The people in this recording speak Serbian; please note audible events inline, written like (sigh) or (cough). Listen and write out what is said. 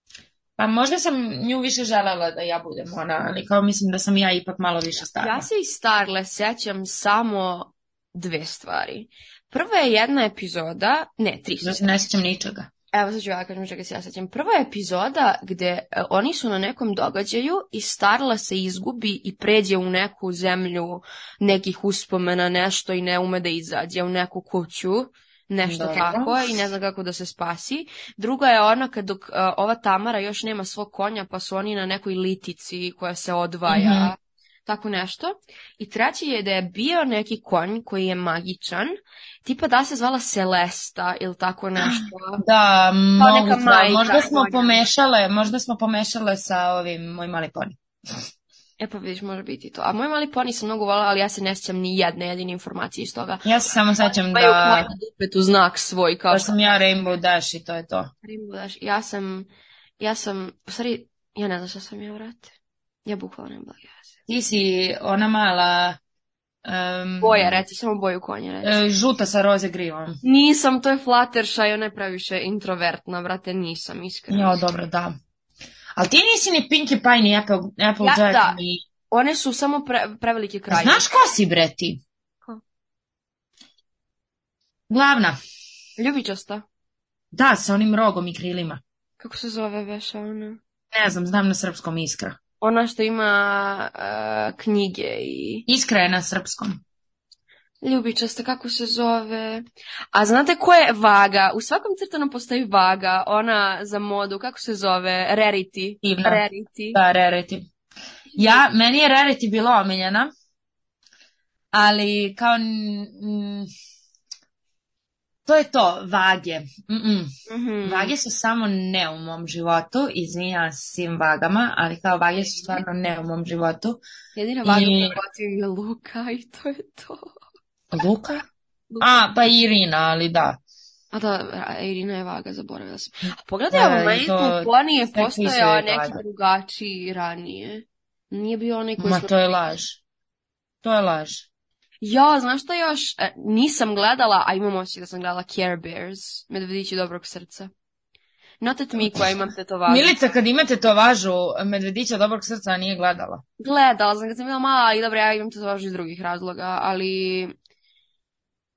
Pa možda sam nju više želela da ja budem ona, ali kao mislim da sam ja ipak malo više stara. Ja se iz Starle sećam samo dve stvari. Prva je jedna epizoda, ne, tri su. Ne sjećam ničega. Evo sad ću ja da kažem čega se ja sećam. Prva je epizoda gde e, oni su na nekom događaju i Starla se izgubi i pređe u neku zemlju nekih uspomena, nešto i ne ume da izađe u neku kuću, nešto Dobro. tako i ne zna kako da se spasi. Druga je ona kad dok e, ova Tamara još nema svog konja pa su oni na nekoj litici koja se odvaja. Mhm. Tako nešto. I treći je da je bio neki konj koji je magičan, tipa da se zvala Celesta ili (gasps) tako nešto. Da, moguće, neka da. majka, možda smo majka. pomešale, možda smo pomešale sa ovim moj mali poni. E pa vidiš, može biti i to. A moj mali poni sam mnogo volala, ali ja se ne sjećam ni jedne jedine informacije iz toga. Ja se samo sjećam Pa je da, uklonila dupet u znak svoj, kao da što sam ja Rainbow Dash i to je to. Rimbu daš. Ja sam, ja sam, u stvari, ja ne znam šta sam ja vrate. Ja bukvalno ne blaga se. Ti si ona mala... em, Boja, reci, samo boju konja, reci. Mm. e, žuta sa roze grivom. Nisam, to je Fluttershy, ona je previše introvertna, brate, nisam, iskreno. Ja, dobro, da. Ali ti nisi ni Pinkie Pie, ni Apple, Applejack, Ja, da. ni... One su samo pre, prevelike kraje. Znaš ko si, bre, ti? Ko? Glavna. Ljubičasta. Da, sa onim rogom i krilima. Kako se zove veša ona? Ne znam, znam na srpskom iskra. Ona što ima e, knjige i... Iskra je na srpskom. Ljubičasta, kako se zove? A znate ko je Vaga? U svakom crtanom postoji Vaga, ona za modu, kako se zove? Rarity. Divna. Rarity. Da, Rarity. Ja, meni je Rarity bila omiljena, ali kao... n- mm, to je to, vage. Mm-mm. Mhm. Vage su samo ne u mom životu, izvinjavam se svim vagama, ali kao vage su stvarno ne u mom životu. Jedina Vaga I- I... je Luka i to je to. Luka? A, pa i Irina, ali da. A da, a Irina je Vaga, zaboravila sam. A pogledaj, Da, ovo i Maidful to- Pony je sve postojao knjiže je neki Vaga. drugačiji ranije. Nije bio onaj koji Ma smo to je laž. To je laž. Ja, znaš šta još? E, nisam gledala, a imam osjećaj da sam gledala Care Bears, Medvedići dobrog srca. Notet mi koja imam tetovažu. Milica, kad imate to važu, medvedića dobrog srca nije gledala. Gledala sam kad sam bila mala i dobro, ja imam tetovažu iz drugih razloga, ali...